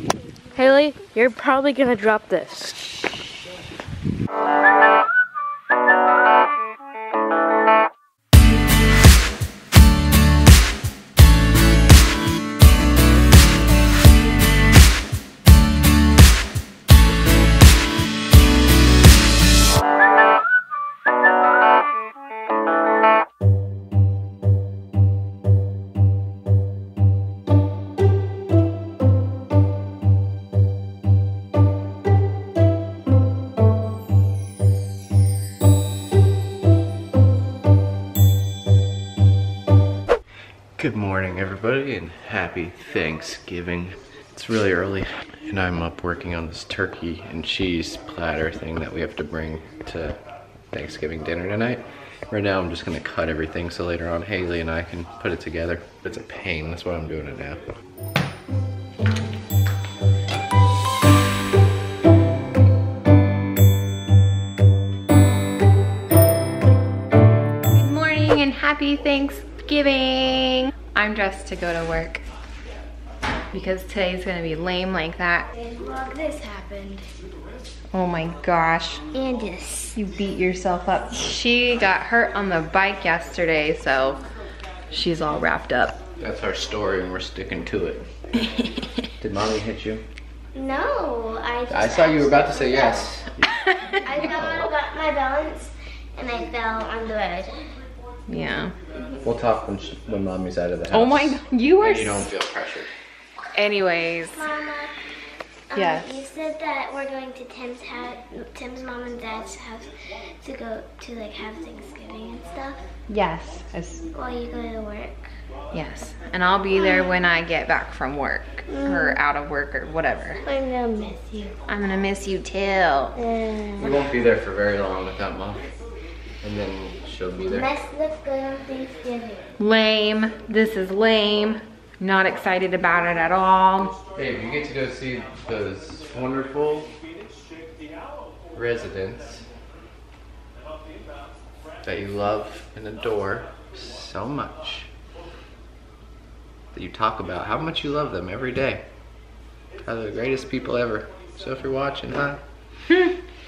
Haley, you're probably gonna drop this. Good morning, everybody, and happy Thanksgiving. It's really early, and I'm up working on this turkey and cheese platter thing that we have to bring to Thanksgiving dinner tonight. Right now, I'm just gonna cut everything so later on Haley and I can put it together. It's a pain, that's why I'm doing it now. Good morning and happy Thanksgiving. I'm dressed to go to work because today's gonna be lame like that. And look, this happened. Oh my gosh, And this. you beat yourself up. She got hurt on the bike yesterday, so she's all wrapped up. That's our story, and we're sticking to it. Did mommy hit you? No, I just I saw you were about to say yes. I fell and got my balance and I fell on the road. Yeah. We'll talk when, sh when mommy's out of the house. Oh my, god, you are. And you don't feel pressured. Anyways, Mama. Um, Yes. You said that we're going to Tim's house, Tim's mom and dad's house to go to like have Thanksgiving and stuff yes, as- while you go to work. yes, and I'll be there when I get back from work or out of work or whatever. I'm gonna miss you. I'm gonna miss you too. Uh, We won't be there for very long without mom. And then she'll be there. let's look good on Thanksgiving. Lame. This is lame. Not excited about it at all. Babe, you get to go see those wonderful residents that you love and adore so much. That you talk about how much you love them every day. They're the greatest people ever. So if you're watching, huh? Hmm.